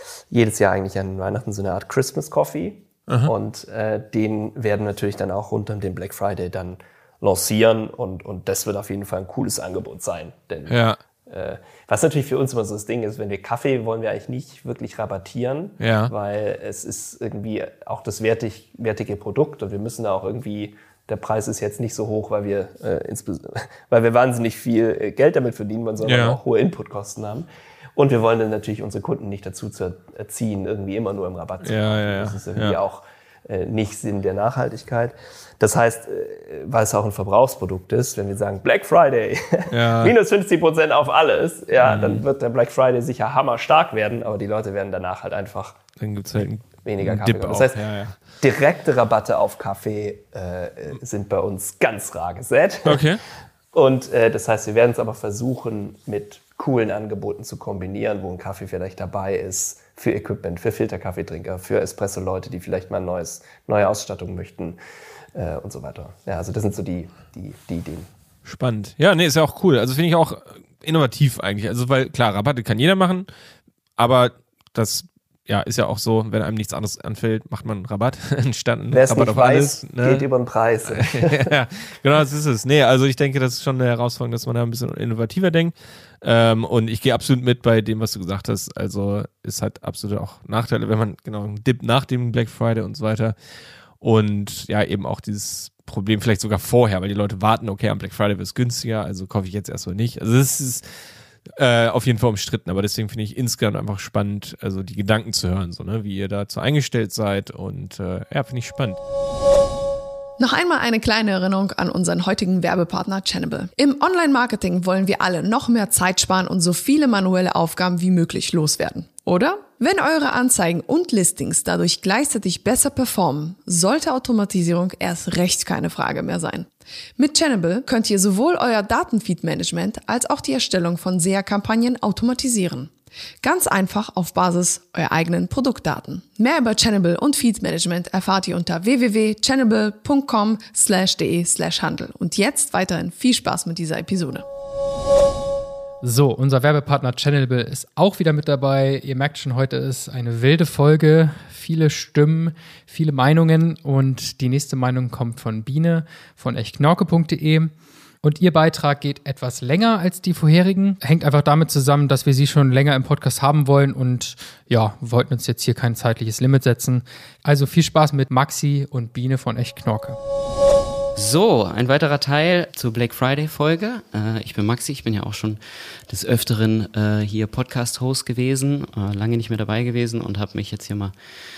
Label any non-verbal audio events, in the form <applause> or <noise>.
jedes Jahr eigentlich an Weihnachten so eine Art Christmas Coffee. Aha. Und äh, den werden natürlich dann auch rund um den Black Friday dann lancieren und, und das wird auf jeden Fall ein cooles Angebot sein. Denn ja. Äh, was natürlich für uns immer so das Ding ist, wenn wir Kaffee wollen wir eigentlich nicht wirklich rabattieren, ja. weil es ist irgendwie auch das wertig, wertige Produkt und wir müssen da auch irgendwie der Preis ist jetzt nicht so hoch, weil wir, äh, <laughs> weil wir wahnsinnig viel äh, Geld damit verdienen wollen, sondern ja. auch hohe Inputkosten haben. Und wir wollen dann natürlich unsere Kunden nicht dazu zu erziehen, irgendwie immer nur im Rabatt zu machen. Ja, ja, das ist irgendwie ja. auch nicht Sinn der Nachhaltigkeit. Das heißt, äh, weil es auch ein Verbrauchsprodukt ist, wenn wir sagen Black Friday, ja. <laughs> minus 50 Prozent auf alles, ja, mhm. dann wird der Black Friday sicher hammerstark werden, aber die Leute werden danach halt einfach dann gibt's halt weniger Kaffee. Das heißt, ja, ja. direkte Rabatte auf Kaffee äh, sind bei uns ganz rar gesät. Okay. <laughs> Und äh, das heißt, wir werden es aber versuchen, mit coolen Angeboten zu kombinieren, wo ein Kaffee vielleicht dabei ist für Equipment, für Filterkaffeetrinker, für Espresso-Leute, die vielleicht mal neues, neue Ausstattung möchten äh, und so weiter. Ja, also das sind so die, die, die Ideen. Spannend. Ja, nee, ist ja auch cool. Also finde ich auch innovativ eigentlich. Also, weil klar, Rabatte kann jeder machen, aber das ja, ist ja auch so, wenn einem nichts anderes anfällt, macht man Rabatt <laughs> anstatt einen Rabatt nicht auf weiß, alles. Ne? Geht über den Preis. <laughs> ja, genau, das ist es. Nee, also ich denke, das ist schon eine Herausforderung, dass man da ein bisschen innovativer denkt. Ähm, und ich gehe absolut mit bei dem, was du gesagt hast. Also ist halt absolut auch Nachteile, wenn man genau einen Dip nach dem Black Friday und so weiter. Und ja, eben auch dieses Problem vielleicht sogar vorher, weil die Leute warten, okay, am Black Friday wird es günstiger, also kaufe ich jetzt erstmal nicht. Also das ist äh, auf jeden Fall umstritten, aber deswegen finde ich insgesamt einfach spannend, also die Gedanken zu hören, so, ne, wie ihr dazu eingestellt seid und äh, ja, finde ich spannend. Noch einmal eine kleine Erinnerung an unseren heutigen Werbepartner Channable. Im Online-Marketing wollen wir alle noch mehr Zeit sparen und so viele manuelle Aufgaben wie möglich loswerden. Oder? Wenn eure Anzeigen und Listings dadurch gleichzeitig besser performen, sollte Automatisierung erst recht keine Frage mehr sein. Mit Channable könnt ihr sowohl euer Datenfeed-Management als auch die Erstellung von SEA-Kampagnen automatisieren. Ganz einfach auf Basis eurer eigenen Produktdaten. Mehr über Channable und Feed Management erfahrt ihr unter www.channable.com slash de slash handel. Und jetzt weiterhin viel Spaß mit dieser Episode. So, unser Werbepartner Channelable ist auch wieder mit dabei. Ihr merkt schon, heute ist eine wilde Folge, viele Stimmen, viele Meinungen und die nächste Meinung kommt von Biene von echtknorke.de. Und ihr Beitrag geht etwas länger als die vorherigen. Hängt einfach damit zusammen, dass wir sie schon länger im Podcast haben wollen und ja, wollten uns jetzt hier kein zeitliches Limit setzen. Also viel Spaß mit Maxi und Biene von Echt Knorke. So, ein weiterer Teil zur Black Friday Folge. Äh, ich bin Maxi, ich bin ja auch schon des Öfteren äh, hier Podcast-Host gewesen, äh, lange nicht mehr dabei gewesen und habe mich jetzt hier mal